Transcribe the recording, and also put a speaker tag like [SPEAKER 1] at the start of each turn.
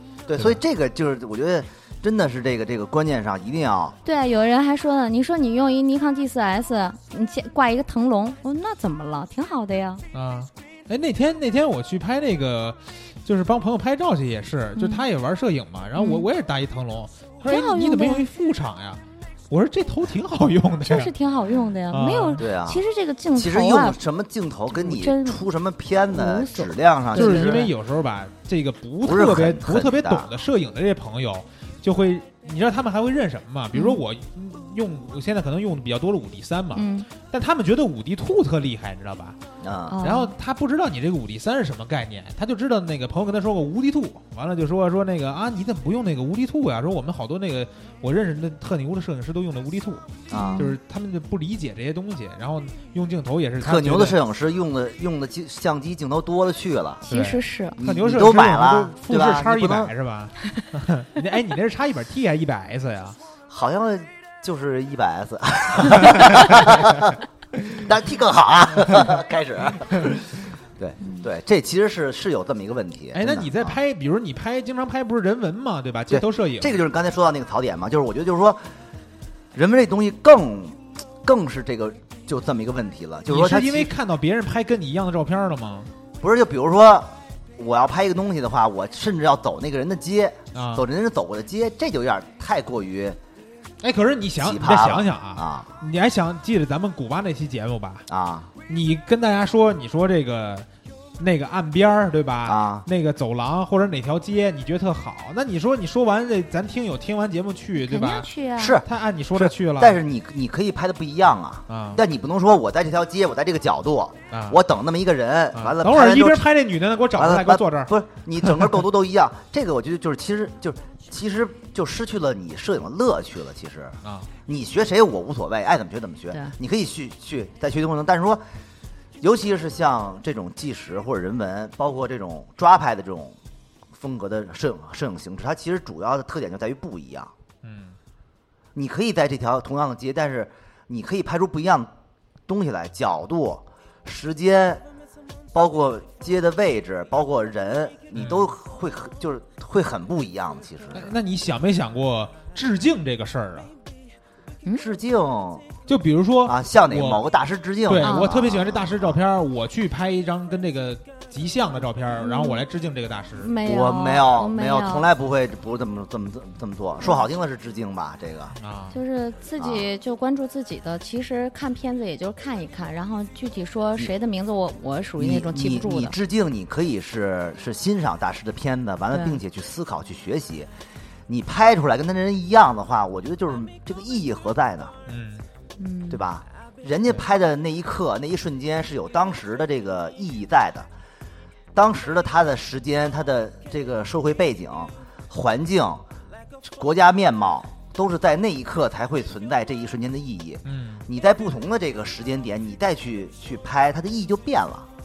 [SPEAKER 1] 对，所以这个就是我觉得真的是这个这个观念上一定要
[SPEAKER 2] 对，啊有人还说呢，你说你用一尼康 D 4 S，你接挂一个腾龙，我说那怎么了？挺好的呀。
[SPEAKER 3] 啊。哎，那天那天我去拍那个，就是帮朋友拍照去，也是，就他也玩摄影嘛。然后我
[SPEAKER 2] 嗯
[SPEAKER 3] 我也是搭一腾龙，他说
[SPEAKER 2] 挺好
[SPEAKER 3] 哎你你
[SPEAKER 2] 用
[SPEAKER 3] 怎么
[SPEAKER 2] 的呀
[SPEAKER 3] 用一副厂呀？我说这头挺好用的
[SPEAKER 2] 就
[SPEAKER 3] 呀
[SPEAKER 2] 是，挺好用的呀，
[SPEAKER 3] 啊
[SPEAKER 2] 没有。
[SPEAKER 1] 对啊。
[SPEAKER 2] 其实这个镜头啊，
[SPEAKER 1] 其实用什么镜头跟你
[SPEAKER 2] 真
[SPEAKER 1] 出什么片子
[SPEAKER 2] 无所
[SPEAKER 1] 质量上，
[SPEAKER 3] 就是
[SPEAKER 2] 对
[SPEAKER 3] 因
[SPEAKER 2] 对
[SPEAKER 3] 为
[SPEAKER 2] 对
[SPEAKER 3] 有时候吧，这个不
[SPEAKER 1] 啊不是
[SPEAKER 3] 特别
[SPEAKER 1] 很
[SPEAKER 3] 不特别
[SPEAKER 1] 很大
[SPEAKER 3] 懂得摄影的这些朋友，就会你知道他们还会认什么吗？比如
[SPEAKER 1] 嗯
[SPEAKER 3] 说我用我现在可能用的比较多的五 D 三嘛，
[SPEAKER 2] 嗯，
[SPEAKER 3] 但他们觉得五 D two 特厉害，你知道吧？
[SPEAKER 1] 啊，
[SPEAKER 2] 哦
[SPEAKER 3] 然后他不知道你这个五 D 三是什么概念，他就知道那个朋友跟他说过无敌兔，完了就说说那个啊，你怎么不用那个无敌兔呀？说我们好多那个我认识的特牛的摄影师都用的无敌兔，
[SPEAKER 2] 嗯
[SPEAKER 1] 啊
[SPEAKER 3] 就是他们就不理解这些东西，然后用镜头也是他
[SPEAKER 1] 特牛
[SPEAKER 3] 觉
[SPEAKER 1] 的
[SPEAKER 3] 得
[SPEAKER 1] 摄影师用的用的机相机镜头多了去了，
[SPEAKER 2] 其实是
[SPEAKER 1] 你
[SPEAKER 3] 特牛
[SPEAKER 1] 你
[SPEAKER 3] 摄影
[SPEAKER 1] 都
[SPEAKER 3] 师
[SPEAKER 1] 买
[SPEAKER 3] 用的
[SPEAKER 1] 了
[SPEAKER 3] 都，富士
[SPEAKER 1] 对吧？
[SPEAKER 3] 叉
[SPEAKER 1] 你
[SPEAKER 3] 一
[SPEAKER 1] 不能
[SPEAKER 3] 百是吧？ 你那哎，你那是叉一百 T 还一百 S 呀？
[SPEAKER 1] 好像就是一百 S，但 T 更好啊，开始。对
[SPEAKER 2] 嗯
[SPEAKER 1] 对，这其实是是有这么一个问题。
[SPEAKER 3] 哎，那
[SPEAKER 1] 真的
[SPEAKER 3] 你在
[SPEAKER 1] 啊
[SPEAKER 3] 拍，比如你拍经常拍不是人文嘛，对吧？街头摄影
[SPEAKER 1] 这个就是刚才说到那个槽点嘛，就是我觉得就是说，人们这东西更更是这个就这么一个问题了，就是
[SPEAKER 3] 你
[SPEAKER 1] 说它
[SPEAKER 3] 是因为
[SPEAKER 1] 其
[SPEAKER 3] 看到别人拍跟你一样的照片了吗？
[SPEAKER 1] 不是就比如说我要拍一个东西的话，我甚至要走那个人的街，
[SPEAKER 3] 啊
[SPEAKER 1] 走人家走过的街，这就有点太过于
[SPEAKER 3] 哎，可是你想，
[SPEAKER 1] 奇
[SPEAKER 3] 你
[SPEAKER 1] 葩
[SPEAKER 3] 再
[SPEAKER 1] 了
[SPEAKER 3] 想想啊，
[SPEAKER 1] 啊
[SPEAKER 3] 你还想记得咱们古巴那期节目吧？
[SPEAKER 1] 啊
[SPEAKER 3] 你跟大家说，你说这个那个岸边儿对吧？
[SPEAKER 1] 啊
[SPEAKER 3] 那个走廊或者哪条街，你觉得特好？那你说你说完这，咱听友听完节目去对
[SPEAKER 2] 肯
[SPEAKER 3] 吧
[SPEAKER 2] 定？去啊。
[SPEAKER 1] 是，
[SPEAKER 3] 他按你说的去了，
[SPEAKER 1] 但是你你可以拍的不一样啊。
[SPEAKER 3] 啊，
[SPEAKER 1] 但你不能说我在这条街，我在这个角度，
[SPEAKER 3] 啊
[SPEAKER 1] 我等那么一个人，
[SPEAKER 3] 啊
[SPEAKER 1] 完了
[SPEAKER 3] 等会
[SPEAKER 1] 拍
[SPEAKER 3] 儿一
[SPEAKER 1] 完之后
[SPEAKER 3] 边拍那女的呢，给我找
[SPEAKER 1] 完
[SPEAKER 3] 出
[SPEAKER 1] 了
[SPEAKER 3] 来，给我坐这儿。
[SPEAKER 1] 不是你整个构图都一样，这个我觉得就是其实就是其实就失去了你摄影的乐趣了。其实
[SPEAKER 3] 啊，
[SPEAKER 1] 你学谁我无所谓，爱怎么学怎么学
[SPEAKER 2] 对，
[SPEAKER 1] 你可以去去在学习过程中，但是说，尤其是像这种纪实或者人文，包括这种抓拍的这种风格的摄影摄影形式，它其实主要的特点就在于不一样。
[SPEAKER 3] 嗯，
[SPEAKER 1] 你可以在这条同样的街，但是你可以拍出不一样的东西来，角度、时间，包括街的位置，包括人，你都会很就是会很不一样的。其实
[SPEAKER 3] 那那你想没想过致敬这个事儿啊？
[SPEAKER 1] 致敬
[SPEAKER 3] 就比如说
[SPEAKER 1] 啊，向哪个
[SPEAKER 3] 我
[SPEAKER 1] 某个大师致敬啊？
[SPEAKER 3] 对
[SPEAKER 2] 啊
[SPEAKER 3] 我特别喜欢这大师照片儿，我去拍一张跟这个极像的照片儿，然后我来致敬这个大师。
[SPEAKER 2] 没有，
[SPEAKER 1] 我
[SPEAKER 2] 没
[SPEAKER 1] 有
[SPEAKER 2] 哎没
[SPEAKER 1] 有，从来不会不这么这么这么这么做。说好听的是致敬吧，这个
[SPEAKER 3] 啊，
[SPEAKER 2] 就是自
[SPEAKER 1] 啊
[SPEAKER 2] 己就关注自己的。其实看片子也就是看一看，然后具体说谁的名字我，我属于那
[SPEAKER 1] 你
[SPEAKER 2] 种记
[SPEAKER 1] 你
[SPEAKER 2] 不住
[SPEAKER 1] 你
[SPEAKER 2] 的。
[SPEAKER 1] 致敬，你可以是是欣赏大师的片子，完了
[SPEAKER 2] 对
[SPEAKER 1] 并且去思考去学习。你拍出来跟他人一样的话，我觉得就是这个意义何在呢？
[SPEAKER 3] 嗯，
[SPEAKER 2] 嗯，
[SPEAKER 1] 对吧？人家拍的那一刻、那一瞬间是有当时的这个意义在的，当时的他的时间、他的这个社会背景、环境、国家面貌，都是在那一刻才会存在这一瞬间的意义。
[SPEAKER 3] 嗯
[SPEAKER 1] 你在不同的这个时间点，你再去去拍，它的意义就变了，